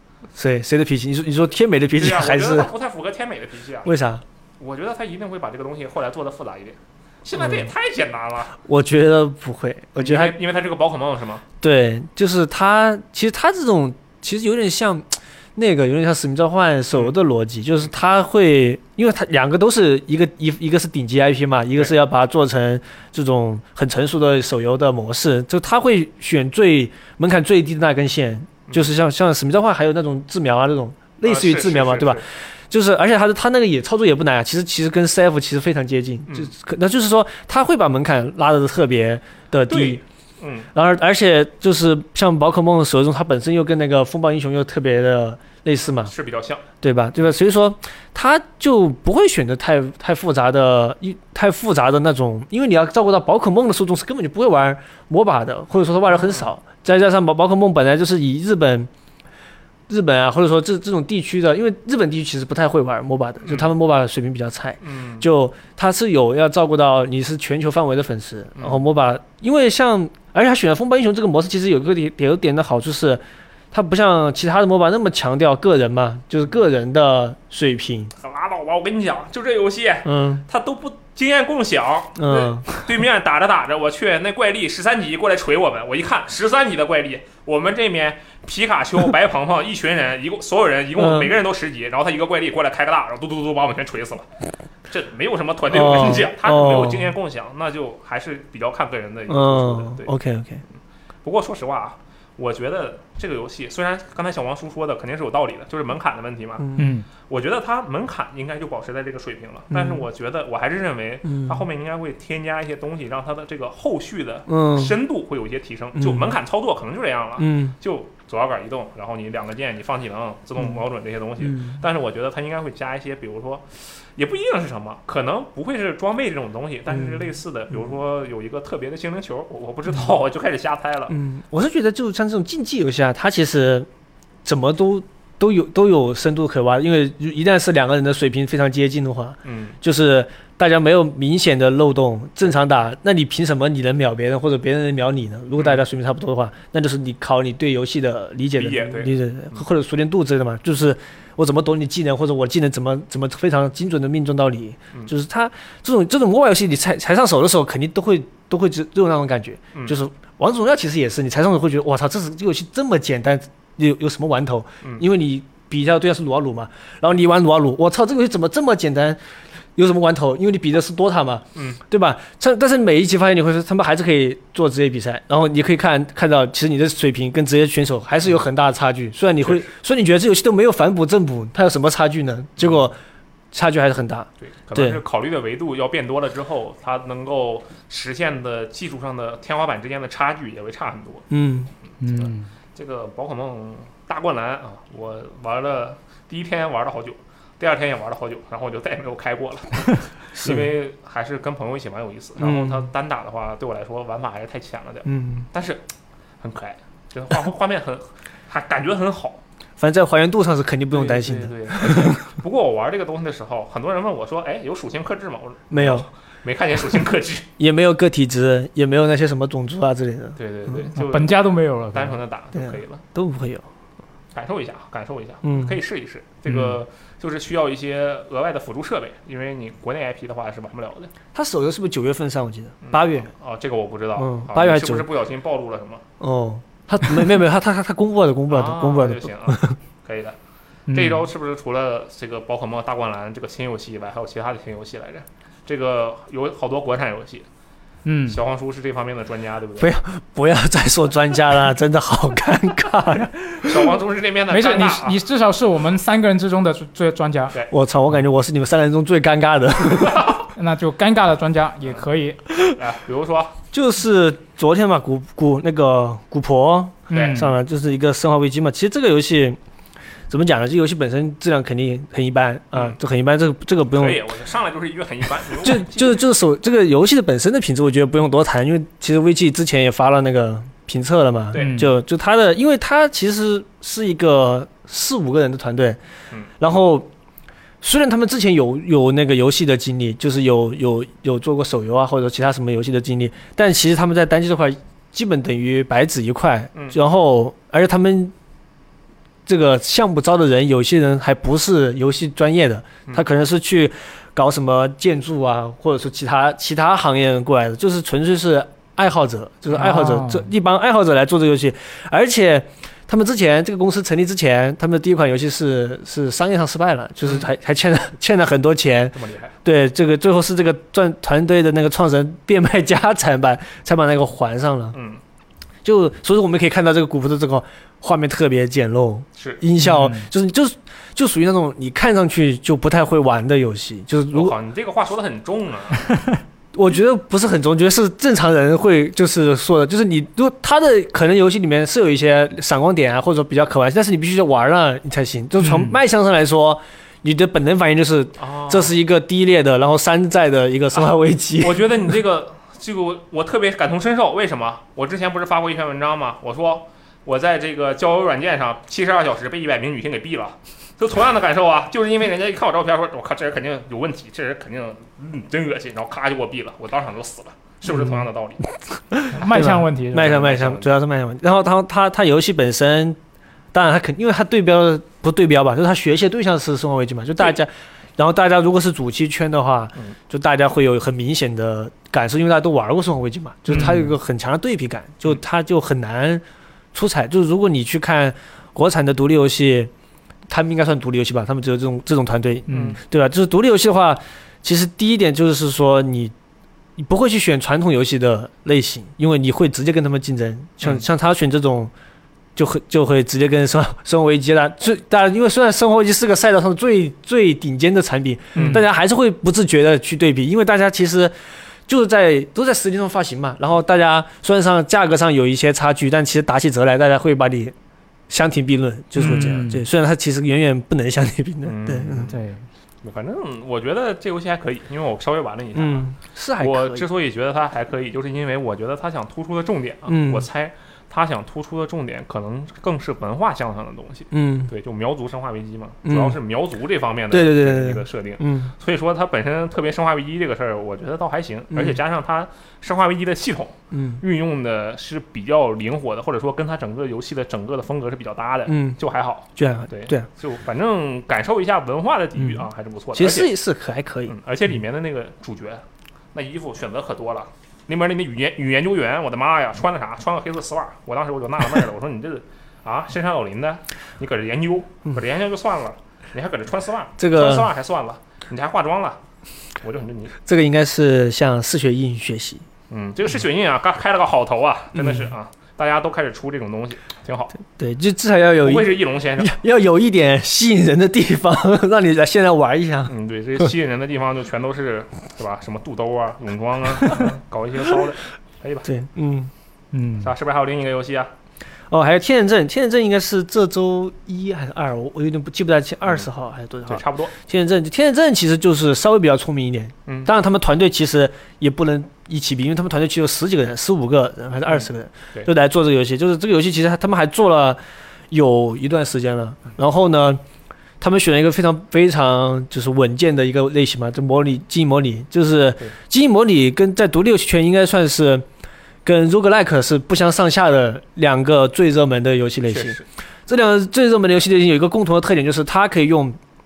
谁谁的脾气？你说你说天美的脾气对啊还我觉是得它不太符合天美的脾气啊。为啥？我觉得他一定会把这个东西后来做的复杂一点。现在这也太简单了，我觉得不会，嗯我觉得因还为因为它是个宝可梦是吗？对，就是它其实它这种其实有点像。那个有点像《使命召唤》手游的逻嗯辑，就是它会，因为它两个都是一个一一个是顶级 IP 嘛，一个是要把它做成这种很成熟的手游的模式，就它会选最门槛最低的那根线，就是像像《使命召唤》还有那种治苗啊那种类似于嗯啊治苗嘛，对吧？？是是是就是，而且它的它那个也操作也不难啊，其实其实跟 CF 其实非常接近，嗯就可那就是说它会把门槛拉得特别的低对，嗯，然后而且就是像宝可梦的手游中，它本身又跟那个风暴英雄又特别的类似嘛，是比较像。对吧？对吧？所以说它就不会选择太太复杂的一太复杂的那种，因为你要照顾到宝可梦的受众是根本就不会玩魔法的，或者说他玩的很少，再加上宝宝可梦本来就是以日本。日本啊，或者说这这种地区的，因为日本地区其实不太会玩 MOBA 的，就他们 MOBA 水平比较菜，嗯，就它是有要照顾到你是全球范围的粉丝，嗯然后 MOBA，因为像而且它选了风暴英雄这个模式，其实有一个点有点的好处是，它不像其他的 MOBA 那么强调个人嘛，就是个人的水平，拉倒吧！我跟你讲，就这游戏，嗯它都不经验 共享。嗯，对面打着打着，我去，那怪力十三级过来锤我们，我一看十三级的怪力，我们这边皮卡丘、白 鹏鹏一群人，一共所有人一共嗯每个人都十级，然后他一个怪力过来开个大，然后嘟嘟嘟把我们全锤死了。这没有什么团队我跟你讲，哦他是没有经验共享，那就还是比较看个人的一个付出的。嗯对， ，OK OK，不过说实话啊，我觉得这个游戏虽然刚才小王叔说的肯定是有道理的，就是门槛的问题嘛，嗯嗯，我觉得它门槛应该就保持在这个水平了。嗯但是我觉得我还是认为嗯它后面应该会添加一些东西，让它的这个后续的嗯深度会有一些提升。嗯就门槛操作可能就这样了，嗯就左摇杆移动，然后你两个键你放技能、自动瞄准这些东西。嗯但是我觉得它应该会加一些，比如说，也不一定是什么，可能不会是装备这种东西，但是嗯类似的，比如说有一个特别的精灵球，我我不知道，我就开始瞎猜了。嗯，我是觉得就像这种竞技游戏啊，它其实怎么都都有都有深度可挖，因为一旦是两个人的水平非常接近的话，嗯，就是大家没有明显的漏洞，正常嗯打，那你凭什么你能秒别人或者别人能秒你呢？如果大家水平差不多的话，那就是你考你对游戏的理解的理解对嗯理解或者熟练度之类的嘛，就是我怎么懂你技能，或者我技能怎么怎么非常精准的命中到你，嗯就是它这种这种 MOBA 游戏，你才才上手的时候肯定都会都会只都有那种感觉，嗯就是王者荣耀其实也是，你才上手会觉得我操，这是这个游戏这么简单，有有什么玩头？嗯因为你比较对象是撸啊撸嘛，然后你玩撸啊撸，我操，这个游戏怎么这么简单？有什么玩头？因为你比的是 DOTA 嘛，嗯，对吧？但但是每一期发现你会说，他们还是可以做职业比赛，然后你可以看看到，其实你的水平跟职业选手还是有很大的差距。虽然你会，所以你觉得这游戏都没有反哺正补，它有什么差距呢？结果差距还是很大。对，可对能是考虑的维度要变多了之后，它能够实现的技术上的天花板之间的差距也会差很多。嗯嗯，这个宝可梦大灌篮啊，我玩了第一天玩了好久，第二天也玩了好久，然后我就再也没有开过了，因为还是跟朋友一起玩有意思。然后嗯它单打的话，对我来说玩法还是太浅了点儿，嗯，但是很可爱，就是画画面很还感觉很好，反正在还原度上是肯 定不用对担心的。对对对 而且不过我玩这个东西的时候，很多人问我说：“哎，有属性克制吗？”我说没有，没看见属性克制。也没有个体值，也没有那些什么种族啊之类 的，对对对，啊就本家都没有了，单纯的打就对啊可以了，都不会有。感受一下，感受一下，嗯可以试一试。这个就是需要一些额外的辅助设备，因为你国内 IP 的话是玩不了的。他手游是不是九月份上？我记得嗯八月。哦，这个我不知道，嗯啊八月你还是不是不小心暴露了什么？ 哦，他没没没，他他他他公布了的，公布了的，啊公布了那 就的。行啊，可以的。嗯这一周是不是除了这个宝可梦大灌篮这个新游戏以外，还有其他的新游戏来着？这个有好多国产游戏，嗯，小黄书是这方面的专家，对不不 对？要不要再说专家了，真的好尴尬 呀！小黄书是这边的没事，尴你尬是啊你至少是我们三个人之中的最最专家，我操，我感觉我是你们三人中最尴尬的。那就尴尬的专家也可以。哎，比如说就是昨天嘛，古古那个古婆嗯，上来就是一个《生化危机》嘛。其实这个游戏怎么讲呢？这游戏本身质量肯定很一般啊嗯，这很一般，这个这个不用可哎以，我就上来就是一个很一般， 就嗯就就是手这个游戏的本身的品质，我觉得不用多谈，因为其实 VG 之前也发了那个评测了嘛，对嗯就就它的，因为它其实是一个四五个人的团队嗯，然后虽然他们之前有有那个游戏的经历，就是有有有做过手游啊或者其他什么游戏的经历，但其实他们在单机这块基本等于白纸一块嗯，然后而且他们。这个项目招的人，有些人还不是游戏专业的，他嗯可能是去搞什么建筑啊，或者说其他其他行业过来的，就是纯粹是爱好者，就是啊爱好者、哦这一帮爱好者来做这个游戏，而且他们之前这个公司成立之前，他们的第一款游戏是是商业上失败了，就是嗯还还欠了欠了很多钱，这么厉害，对这个最后是这个赚团队的那个创始人变卖家产把才把那个还上了，嗯，就所以说我们可以看到这个古朴的这个画面特别简陋，是音效嗯就是就是就属于那种你看上去就不太会玩的游戏，就是如我果靠，哦你这个话说的很重啊，我觉得不是很重，觉得是正常人会就是说的，就是你如果他的可能游戏里面是有一些闪光点啊，或者说比较可玩，但是你必须得玩了你才行。就从嗯卖相上来说，你的本能反应就是啊，这是一个低劣的，然后山寨的一个生化危机。 我觉得你这个这个我我特别感同身受，为什么？我之前不是发过一篇文章吗？我说我在这个交友软件上七十二小时被一百名女性给毙了。就同样的感受啊，就是因为人家一看我照片说，我靠，这人肯定有问题，这人肯定嗯真恶心，然后咔就给我毙了，我当场就死了，是不是同样的道理？嗯卖相问题是吧，卖相卖相，主要是卖相问题。然后它它它游戏本身，当然它肯，因为它对标不对标吧，就是它学习的对象是生活危机嘛，就大家，然后大家如果是主机圈的话嗯，就大家会有很明显的感受，因为大家都玩过生活危机嘛，就是它有一嗯个很强的对比感，就它就很难出彩。就是如果你去看国产的独立游戏，他们应该算独立游戏吧，他们只有这种这种团队，嗯对吧？就是独立游戏的话，其实第一点就是说你你不会去选传统游戏的类型，因为你会直接跟他们竞争。像、嗯像他选这种，就会就会直接跟生生活危机啦，最当然，因为虽然生活危机是个赛道上最最顶尖的产品，嗯大家还是会不自觉的去对比，因为大家其实。就是在都在实际上发行嘛，然后大家虽然上价格上有一些差距，但其实打起折来，大家会把你相提并论，就是会这样。嗯对，虽然它其实远远不能相提并论，嗯对，嗯。对，反正我觉得这游戏还可以，因为我稍微玩了一下，嗯，是还我可之以。所以觉得它还可以，就是因为我觉得它想突出的重点啊，嗯我猜它想突出的重点可能更是文化向上的东西。嗯对，就苗族生化危机嘛，嗯主要是苗族这方面的对对对这个对对一个设定。嗯所以说它本身特别生化危机这个事儿，我觉得倒还行，嗯而且加上它生化危机的系统嗯运用的是比较灵活的，或者说跟它整个游戏的整个的风格是比较搭的，嗯，就还好。这样对对啊，就反正感受一下文化的底蕴啊，还是不错嗯的。其而且实是是可还可以。嗯，而且里面的那个主角，那衣服选择可多了。那边那那语言语研究员，我的妈呀，穿的啥？穿个黑色丝袜。我当时我就纳了闷儿了，我说你这啊，深山老林的，你搁这研究，嗯搁这研究就算了，你还搁这穿丝袜，这穿丝个袜还算了，你还化妆了，我就很震惊。这个应该是向嗜血印学习。嗯，这个是雪印啊，刚开了个好头啊，真的是啊，大家都开始出这种东西，挺好。对，就至少要有不一愧是翼龙先生。要有一点吸引人的地方， 让你来现在玩一下。嗯，对，这些吸引人的地方就全都是，是吧？什么肚兜啊、泳 装啊，嗯搞一些骚的，可以吧？对，嗯，嗯，啊，是不是还有另一个游戏啊？哦，还有天眼症，天眼症应该是这周一还是二，我我有点不记不太清，二十号还是多少对，号？差不多。天眼症，天眼症其实就是稍微比较聪明一点。嗯当然他们团队其实也不能一起比，因为他们团队其实有十几个人、十五个人还是二十个人，嗯对就来做这个游戏。就是这个游戏其实他们还做了有一段时间了。然后呢，他们选了一个非常非常就是稳健的一个类型嘛，就模拟经营模拟，就是对经营模拟跟在独立游戏圈应该算是。跟 roguelike 是不相上下的两个最热门的游戏类型确，实，这两个最热门的游戏类型有一个共同的特点，就是它可以用